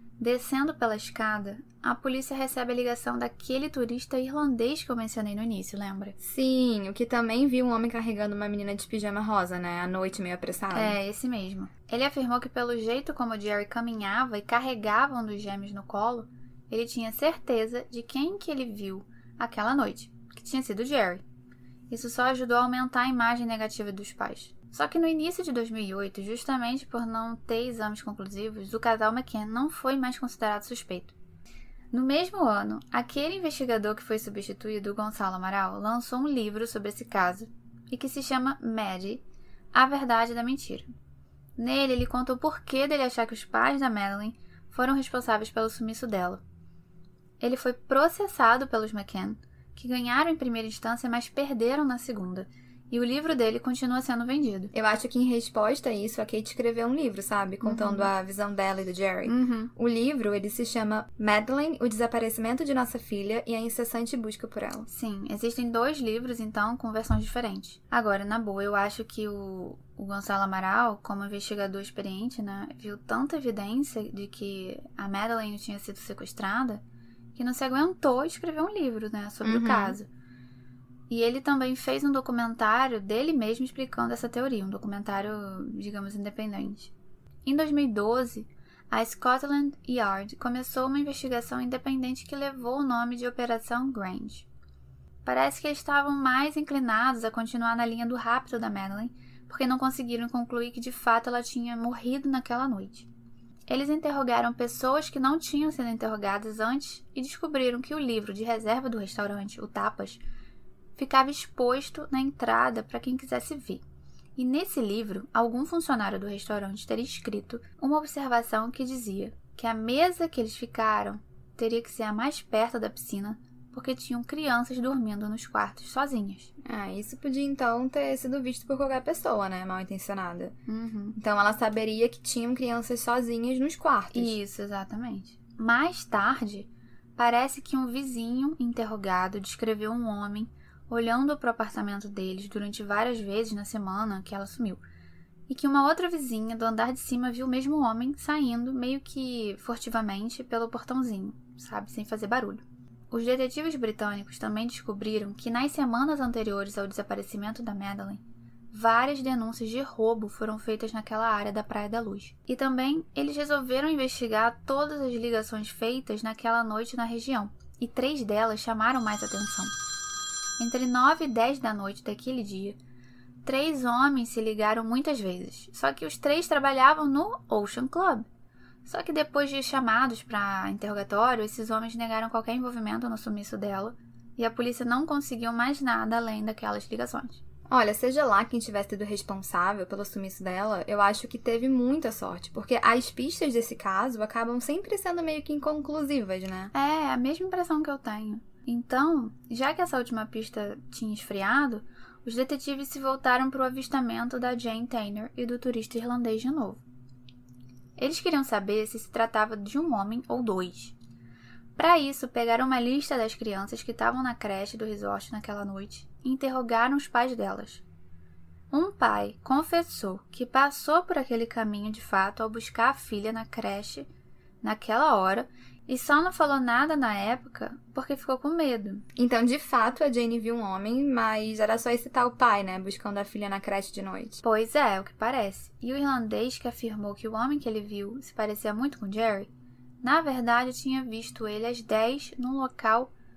descendo pela escada, a polícia recebe a ligação daquele turista irlandês que eu mencionei no início, lembra? Sim, o que também viu um homem carregando uma menina de pijama rosa, né? À noite, meio apressado. É, esse mesmo. Ele afirmou que pelo jeito como o Jerry caminhava e carregava um dos gêmeos no colo, ele tinha certeza de quem que ele viu aquela noite, que tinha sido o Jerry. Isso só ajudou a aumentar a imagem negativa dos pais. Só que no início de 2008, justamente por não ter exames conclusivos, o casal McCann não foi mais considerado suspeito. No mesmo ano, aquele investigador que foi substituído, Gonçalo Amaral, lançou um livro sobre esse caso e que se chama Maddie, A Verdade da Mentira. Nele, ele conta o porquê dele achar que os pais da Madeline foram responsáveis pelo sumiço dela. Ele foi processado pelos McCann, que ganharam em primeira instância, mas perderam na segunda, e o livro dele continua sendo vendido. Eu acho que em resposta a isso, a Kate escreveu um livro, sabe? Contando uhum. a visão dela e do Jerry. Uhum. O livro, ele se chama Madeline, o desaparecimento de nossa filha e a incessante busca por ela. Sim, existem dois livros, então, com versões diferentes. Agora, na boa, eu acho que o, o Gonçalo Amaral, como investigador experiente, né, viu tanta evidência de que a Madeline tinha sido sequestrada que não se aguentou escrever um livro, né, sobre uhum. o caso. E ele também fez um documentário dele mesmo explicando essa teoria, um documentário, digamos, independente. Em 2012, a Scotland Yard começou uma investigação independente que levou o nome de Operação Grange. Parece que eles estavam mais inclinados a continuar na linha do rapto da Madeline, porque não conseguiram concluir que de fato ela tinha morrido naquela noite. Eles interrogaram pessoas que não tinham sido interrogadas antes e descobriram que o livro de reserva do restaurante, o Tapas, ficava exposto na entrada para quem quisesse ver. E nesse livro, algum funcionário do restaurante teria escrito uma observação que dizia que a mesa que eles ficaram teria que ser a mais perto da piscina, porque tinham crianças dormindo nos quartos sozinhas. Ah, isso podia então ter sido visto por qualquer pessoa, né? Mal intencionada. Uhum. Então ela saberia que tinham crianças sozinhas nos quartos. Isso, exatamente. Mais tarde, parece que um vizinho interrogado descreveu um homem olhando para o apartamento deles durante várias vezes na semana que ela sumiu. E que uma outra vizinha do andar de cima viu o mesmo homem saindo meio que furtivamente pelo portãozinho, sabe, sem fazer barulho. Os detetives britânicos também descobriram que nas semanas anteriores ao desaparecimento da Madeleine, várias denúncias de roubo foram feitas naquela área da Praia da Luz. E também eles resolveram investigar todas as ligações feitas naquela noite na região, e três delas chamaram mais atenção. Entre 9 e 10 da noite daquele dia, três homens se ligaram muitas vezes, só que os três trabalhavam no Ocean Club. Só que depois de chamados para interrogatório, esses homens negaram qualquer envolvimento no sumiço dela e a polícia não conseguiu mais nada além daquelas ligações. Olha, seja lá quem tivesse sido responsável pelo sumiço dela, eu acho que teve muita sorte, porque as pistas desse caso acabam sempre sendo meio que inconclusivas, né? É, a mesma impressão que eu tenho. Então, já que essa última pista tinha esfriado, os detetives se voltaram para o avistamento da Jane Taylor e do turista irlandês de novo. Eles queriam saber se se tratava de um homem ou dois. Para isso, pegaram uma lista das crianças que estavam na creche do resort naquela noite e interrogaram os pais delas. Um pai confessou que passou por aquele caminho de fato ao buscar a filha na creche naquela hora e só não falou nada na época porque ficou com medo. Então, de fato, a Jane viu um homem, mas era só esse tal pai, né? Buscando a filha na creche de noite. Pois é, o que parece. E o irlandês que afirmou que o homem que ele viu se parecia muito com Jerry, na verdade tinha visto ele às 10 num local